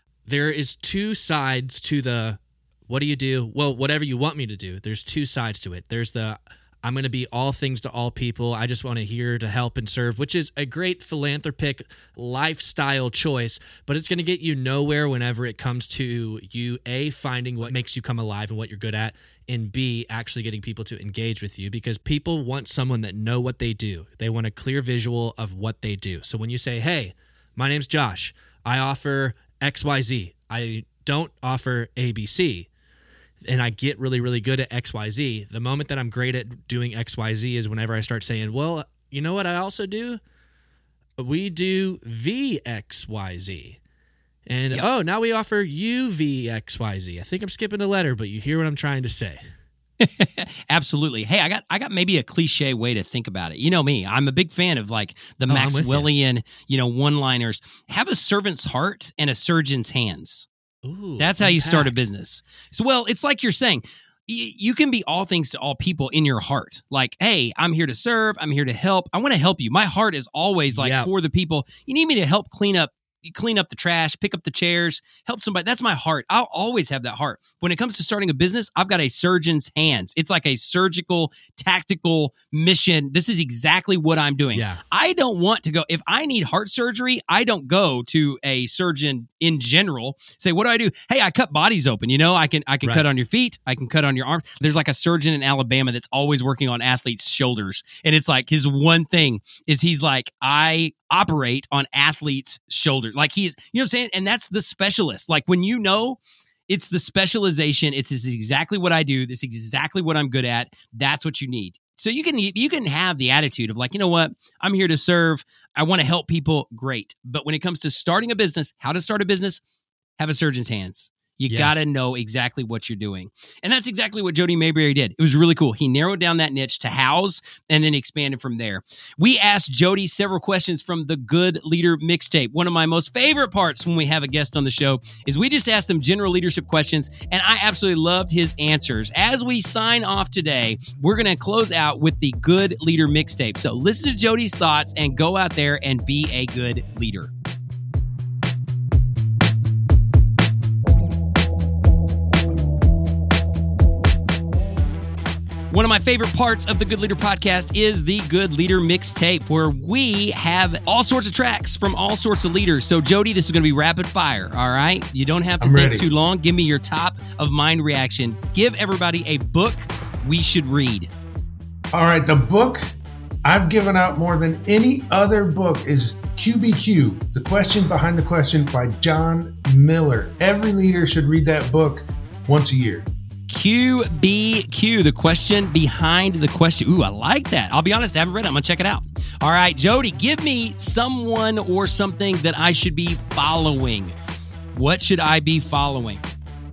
there is two sides to the what do you do? Well, whatever you want me to do. There's two sides to it. There's the I'm going to be all things to all people. I just want to here to help and serve, which is a great philanthropic lifestyle choice, but it's going to get you nowhere whenever it comes to you A finding what makes you come alive and what you're good at, and B actually getting people to engage with you because people want someone that know what they do. They want a clear visual of what they do. So when you say, "Hey, my name's Josh. I offer XYZ. I don't offer ABC." And I get really, really good at XYZ. The moment that I'm great at doing XYZ is whenever I start saying, well, you know what I also do? We do VXYZ. And Yep. oh, now we offer UVXYZ. I think I'm skipping a letter, but you hear what I'm trying to say. Absolutely. Hey, I got I got maybe a cliche way to think about it. You know me. I'm a big fan of like the Oh, I'm you. Maxwellian, you know, one-liners. Have a servant's heart and a surgeon's hands. Ooh, That's how you start a business. So, well, it's like you're saying, y- you can be all things to all people in your heart. Like, hey, I'm here to serve. I'm here to help. I want to help you. My heart is always like for the people. You need me to help clean up. You clean up the trash, pick up the chairs, help somebody. That's my heart. I'll always have that heart. When it comes to starting a business, I've got a surgeon's hands. It's like a surgical, tactical mission. This is exactly what I'm doing. Yeah. I don't want to go. If I need heart surgery, I don't go to a surgeon in general. Say, what do I do? Hey, I cut bodies open. You know, I can I can Right. cut on your feet. I can cut on your arms. There's like a surgeon in Alabama that's always working on athletes' shoulders, and it's like his one thing is he's like, I operate on athletes' shoulders. Like he's, you know what I'm saying? And that's the specialist. Like when you know. It's the specialization. It's this is exactly what I do. This is exactly what I'm good at. That's what you need. So you can you can have the attitude of like, you know what? I'm here to serve. I want to help people. Great. But when it comes to starting a business, how to start a business, have a surgeon's hands. You Yeah. got to know exactly what you're doing. And that's exactly what Jody Maberry did. It was really cool. He narrowed down that niche to Houzz and then expanded from there. We asked Jody several questions from the Good Leader mixtape. One of my most favorite parts when we have a guest on the show is we just ask them general leadership questions, and I absolutely loved his answers. As we sign off today, we're going to close out with the Good Leader mixtape. So listen to Jody's thoughts and go out there and be a good leader. One of my favorite parts of the Good Leader podcast is the Good Leader mixtape, where we have all sorts of tracks from all sorts of leaders. So, Jody, this is going to be rapid fire. All right, you don't have to I'm think ready. too long. Give me your top of mind reaction. Give everybody a book we should read. All right, the book I've given out more than any other book is QBQ, The Question Behind the Question by John Miller. Every leader should read that book once a year. QBQ, the question behind the question. Ooh, I like that. I'll be honest, I haven't read it. I'm going to check it out. All right, Jody, give me someone or something that I should be following. What should I be following?